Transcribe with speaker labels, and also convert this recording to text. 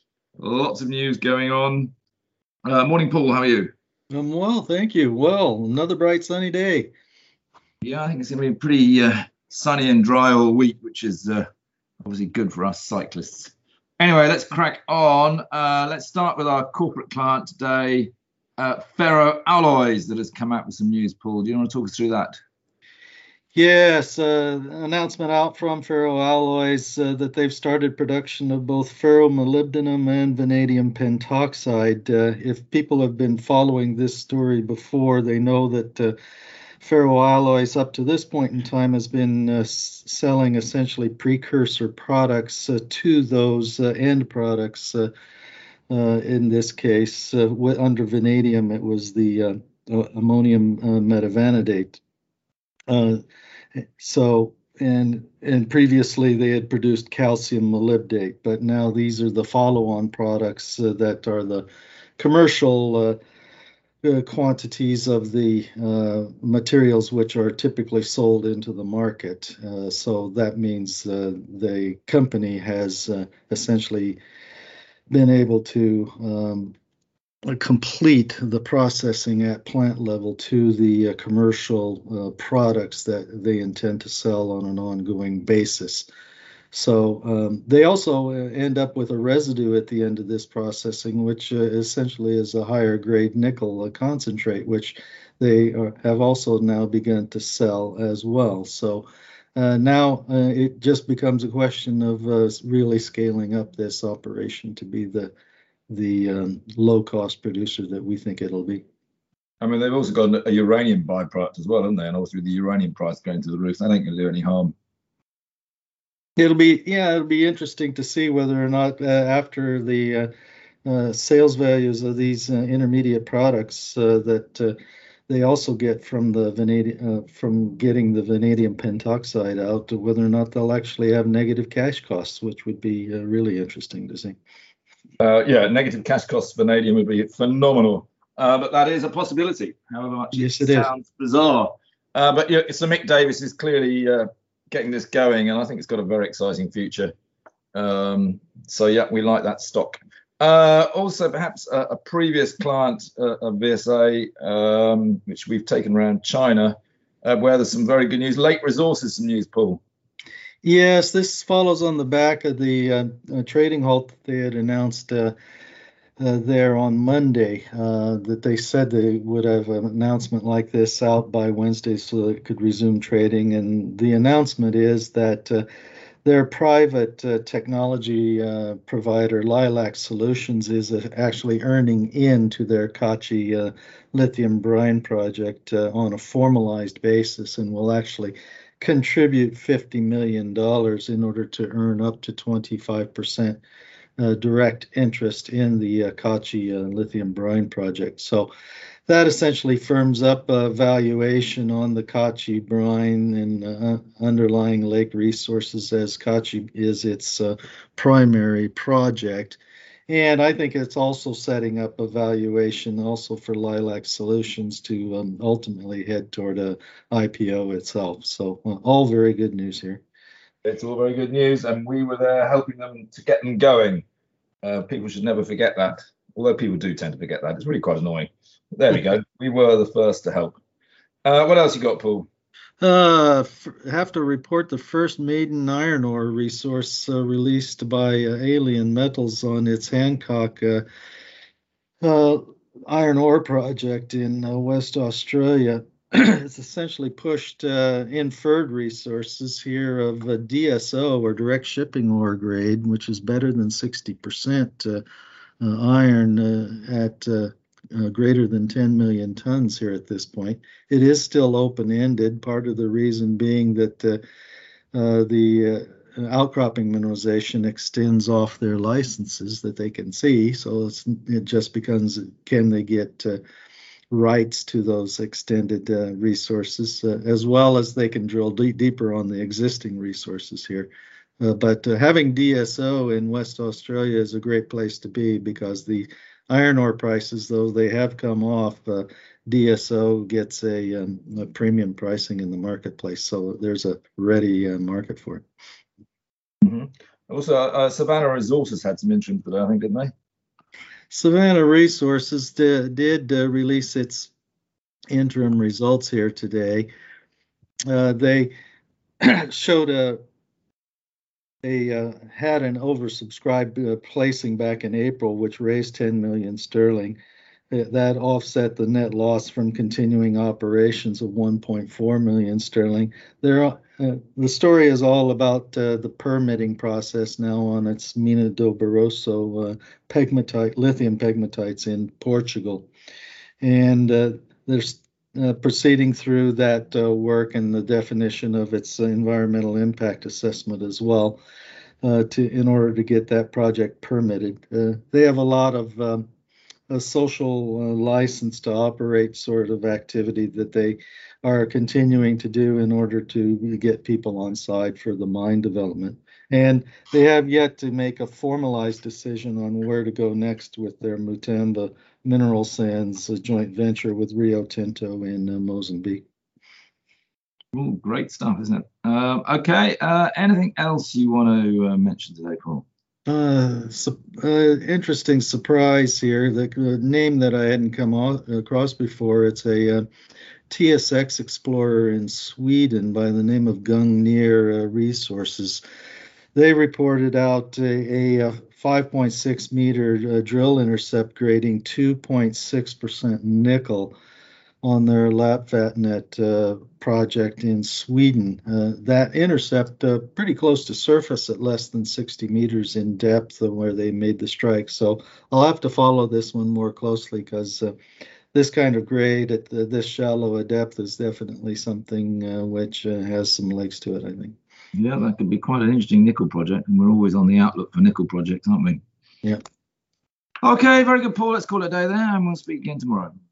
Speaker 1: Lots of news going on. Uh, morning, Paul. How are you?
Speaker 2: I'm well, thank you. Well, another bright sunny day.
Speaker 1: Yeah, I think it's going to be a pretty uh, sunny and dry all week, which is uh, obviously good for us cyclists. Anyway, let's crack on. Uh, let's start with our corporate client today, uh, Ferro Alloys, that has come out with some news. Paul, do you want to talk us through that?
Speaker 2: Yes, uh, announcement out from Ferro Alloys uh, that they've started production of both ferromolybdenum and vanadium pentoxide. Uh, if people have been following this story before, they know that uh, Ferro Alloys up to this point in time has been uh, selling essentially precursor products uh, to those end products. in this case, under vanadium, it was the ammonium metavanadate. Uh, so and and previously they had produced calcium molybdate, but now these are the follow-on products uh, that are the commercial uh, uh, quantities of the uh, materials which are typically sold into the market. So that means the company has essentially been able to um, complete the processing at plant level to the uh, commercial uh, products that they intend to sell on an ongoing basis. So um, they also uh, end up with a residue at the end of this processing, which uh, essentially is a higher grade nickel concentrate, which they are, have also now begun to sell as well. So uh, now uh, it just becomes a question of really scaling up this operation to be the the um, low cost producer that we think it'll be.
Speaker 1: I mean, they've also got a uranium byproduct as well, haven't they? And also with the uranium price going to the roof, that ain't going to do any harm.
Speaker 2: It'll be, yeah, it'll be interesting to see whether or not uh, after the uh, uh, sales values of these uh, intermediate products uh, that uh, they also get from the vanadium from getting the vanadium pentoxide out, whether or not they'll actually have negative cash costs, which would be really interesting to see.
Speaker 1: Uh, yeah, negative cash costs for vanadium would be phenomenal. Uh, but that is a possibility, however much yes, it, it sounds is. bizarre. Uh, but yeah, so Mick Davis is clearly uh, getting this going, and I think it's got a very exciting future. Um, so yeah, we like that stock. Uh, also, perhaps a, a previous client uh, of VSA, um, which we've taken around China, where there's some very good news. Lake Resources, some news, Paul.
Speaker 2: Yes, this follows on the back of the uh, uh, trading halt that they had announced uh, uh there on Monday. Uh, that they said they would have an announcement like this out by Wednesday so that it could resume trading. And the announcement is that their private technology provider, Lilac Solutions, is actually earning into their Kachi lithium brine project on a formalized basis and will actually contribute $50 million in order to earn up to 25% uh, direct interest in the uh, Kachi uh, lithium brine project. So that essentially firms up a valuation on the Kachi brine and uh, underlying lake resources as Kachi is its uh, primary project. And I think it's also setting up a valuation also for Lilac Solutions to um, ultimately head toward a IPO itself. So uh, all very good news here.
Speaker 1: It's all very good news, and we were there helping them to get them going. Uh, people should never forget that. Although people do tend to forget that, it's really quite annoying. But there we go. we were the first to help. Uh, what else you got, Paul?
Speaker 2: Uh, have to report the first maiden iron ore resource uh, released by uh, Alien Metals on its Hancock uh, uh iron ore project in uh, West Australia. it's essentially pushed inferred resources here of a DSO or direct shipping ore grade, which is better than 60% iron at uh, greater than 10 million tons here at this point. It is still open ended, part of the reason being that uh, uh, the uh, outcropping mineralization extends off their licenses that they can see. So it just becomes can they get uh, rights to those extended uh, resources, as well as they can drill deeper on the existing resources here. But having DSO in West Australia is a great place to be because the iron ore prices, though they have come off, uh, DSO gets a, um, a, premium pricing in the marketplace. So there's a ready uh, market for it.
Speaker 1: Mm-hmm. Also, uh, Savannah Resources had some interest today, I think, didn't they?
Speaker 2: Savannah Resources did, did uh, release its interim results here today. they showed a they uh, had an oversubscribed uh, placing back in April, which raised 10 million sterling. That offset the net loss from continuing operations of 1.4 million sterling. There, uh, the story is all about uh, the permitting process now on its Mina do Barroso uh, pegmatite, lithium pegmatites in Portugal, and uh, there's uh, proceeding through that uh, work and the definition of its environmental impact assessment as well uh, to in order to get that project permitted. Uh, they have a lot of um, a social uh, license to operate sort of activity that they are continuing to do in order to get people on side for the mine development. And they have yet to make a formalized decision on where to go next with their Mutamba mineral sands joint venture with Rio Tinto in uh, Mozambique.
Speaker 1: Ooh, great stuff, isn't it? Uh, okay. Uh, anything else you want to uh, mention today, Paul?
Speaker 2: Uh, su- uh, interesting surprise here. The name that I hadn't come across before. It's a TSX explorer in Sweden by the name of Gungnir Resources they reported out a, a 5.6 meter uh, drill intercept grading 2.6% nickel on their Lappvattnet uh, project in Sweden. Uh, that intercept uh, pretty close to surface at less than 60 meters in depth where they made the strike. So I'll have to follow this one more closely because uh, this kind of grade at the, this shallow a depth is definitely something uh, which uh, has some legs to it, I think.
Speaker 1: Yeah, that could be quite an interesting nickel project, and we're always on the outlook for nickel projects, aren't we?
Speaker 2: Yeah.
Speaker 1: Okay, very good, Paul. Let's call it a day there, and we'll speak again tomorrow.